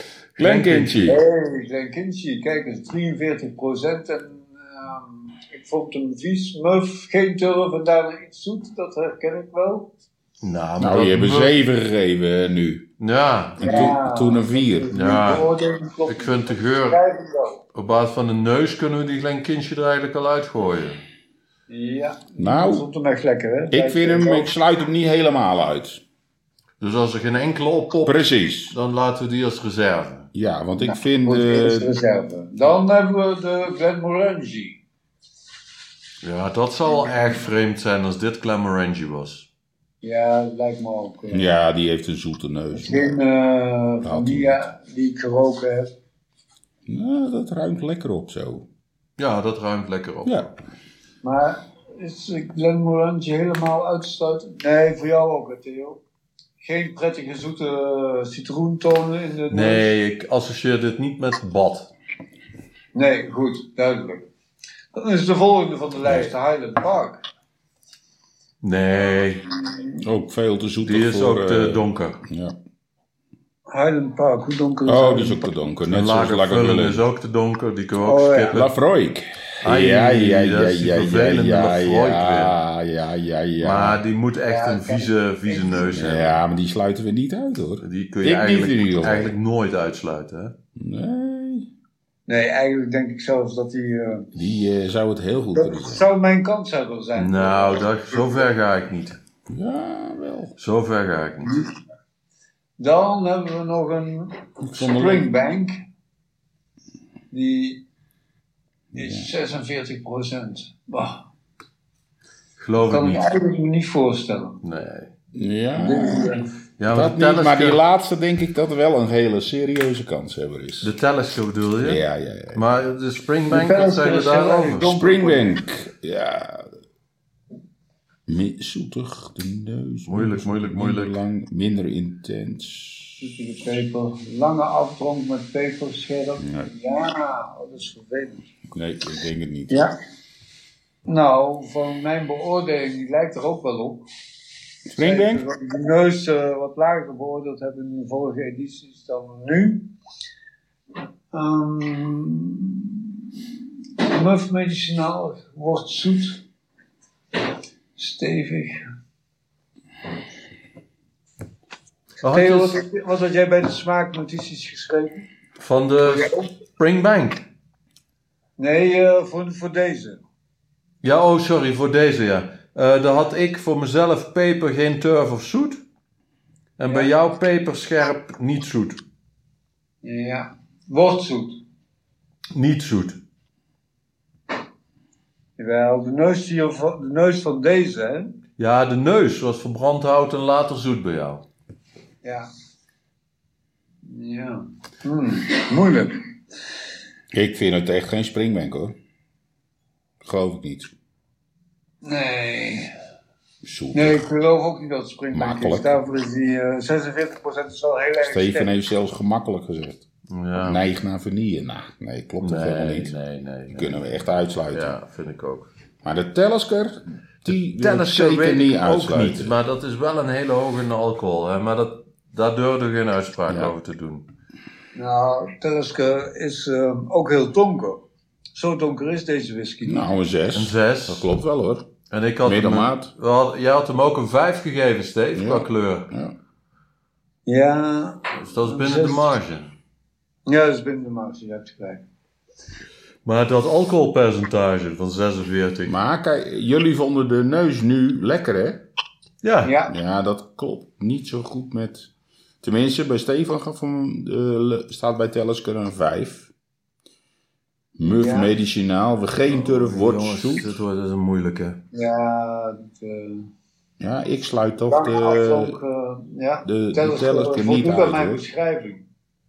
Klenkindje. Hey, Glen Kinchy, kijk eens, 43 En ehm, ik vond hem vies, muf, geen turf en daarna iets zoet. Dat herken ik wel. Nou, maar Nou, je dat- hebt een 7 gegeven nu. Ja, En Ja. toen, toen een Dus 4. Ja. Die beoordeling klopt ik niet. vind de geur... Schrijf hem wel. Op basis van de neus kunnen we die klein kindje er eigenlijk al uitgooien. Ja, dat Nou, vond hem echt lekker, hè? ik vind hem, ik sluit hem niet helemaal uit. Dus als er geen enkele oppopt, Precies. dan laten we die als reserve. Ja, want ik vind... Voor de eh, eerste reserve. Dan hebben we de Glenmorangie. Ja, dat zal erg vreemd zijn als dit Clamorangie was. Ja, dat lijkt me ook. eh. ja, die heeft een zoete neus. Geen eh Ja, van die, ja, die ik geroken heb. Nou, dat ruimt lekker op zo. Ja, dat ruimt lekker op. Ja. Maar is de Glenmorangie helemaal uitsluitend? Nee, voor jou ook, hè, Theo. Geen prettige zoete eh, citroentonen in de neus? Nee, ik associeer dit niet met bad. Nee, goed, duidelijk. Dan is de volgende van de lijst de Highland Park. Nee, Ook veel te zoeter die is voor, ook te eh, donker. ja. Highland Park, hoe donker is Oh, Highland die is ook Park? te donker. Een Net zoals lager vullen is Lagavulin. ook te donker, die kunnen we ook Oh, ja. skippen. Lafroik. Ja, Ai, ja, ja, ja, dat is die ja, vervelende ja, Lafroik ja, ja, ja, ja. Maar die moet echt Ja, een ik- vieze, vieze neus hebben. Ja, maar die sluiten we niet uit hoor. Die kun Ik je niet in ieder eigenlijk, geval. eigenlijk nooit uitsluiten. Hè? Nee. Nee, eigenlijk denk ik zelfs dat die... eh, Die eh, zou het heel goed kunnen dat doen. zou mijn kans hebben zijn. Nou, dat, zover ga ik niet. Ja, wel. Zover ga ik niet. Dan hebben we nog een vond hem- Springbank. Die is 46 procent. Geloof ik kan ik niet. eigenlijk me niet voorstellen. Nee. Ja, Ja, maar dat de niet, maar die telescope- laatste denk ik dat wel een hele serieuze kanshebber is. De telescope bedoel je? Ja, ja, ja. Maar de springbank, De wat zijn we telescope is heel erg daarover? dom. Springbank. Ja. Mi- Zoetig, de neus. Moeilijk, moeilijk, minder moeilijk. lang, minder intens. Zoetige peper, lange afdronk met peperscherp. Ja, oh, dat is vervelend. Nee, ik denk het niet. Ja. Nou, van mijn beoordeling die lijkt er ook wel op. Springbank? De neus eh, wat lager beoordeeld heb in de vorige edities dan nu. Ehm muf medicinaal wordt zoet, stevig. Had Theo, je wat, wat had jij bij de smaaknotities geschreven? Van de springbank. Nee, eh, voor, voor deze. Ja, oh sorry, voor deze ja. Eh daar had ik voor mezelf peper, geen turf of zoet. En bij jou peper, scherp, niet zoet. Ja. Wordt zoet. Niet zoet. Jawel, de neus, hier, van- de neus van deze, hè? Ja, de neus was verbrand hout en later zoet bij jou. Ja. Ja. Hmm, moeilijk. Ik vind het echt geen springbank hoor. Geloof ik niet. Nee. Zoet. Nee, ik geloof ook niet dat het springbank is. Makkelijk. Daarvoor is die eh 46% is wel heel erg Steven sterk. heeft zelfs gemakkelijk gezegd. Ja. Neig naar vernieuwen. Nou, nee, klopt dat helemaal nee, niet. nee, nee. Die nee. kunnen we echt uitsluiten. Ja, vind ik ook. Maar de Telsker, die wil ik Tennis weet zeker ik niet ook uitsluiten. niet, maar dat is wel een hele hoge in alcohol. Hè? Maar dat, daar durfde geen uitspraak Ja. over te doen. Nou, Teleske is eh, ook heel donker. Zo donker is deze whisky. niet. Nou, een 6. Een zes. Dat klopt wel hoor. En ik had hem, Middelmaat. een- we hadden- jij had hem ook een 5 gegeven, Steve, Ja. qua kleur. Ja. Ja, Dus dat is Een binnen de zes. marge. ja, dat is binnen de marge, je hebt gelijk. Maar dat alcoholpercentage van 46. Maar kijk, jullie vonden de neus nu lekker hè? ja. Ja, Ja, dat klopt niet zo goed met. Tenminste, bij Stefan gaf hem, eh, le- staat bij Telesker een 5. Muf Ja. Oh, medicinaal, we geen turf, wordt Jongens, zoet. dit wordt dit is een moeilijke. Ja, dat, eh, Ja, ik sluit toch lange afdronk, de, eh, ja, de, de tellers, eh, Tellersker niet voldoet aan uit. mijn Hoor. beschrijving.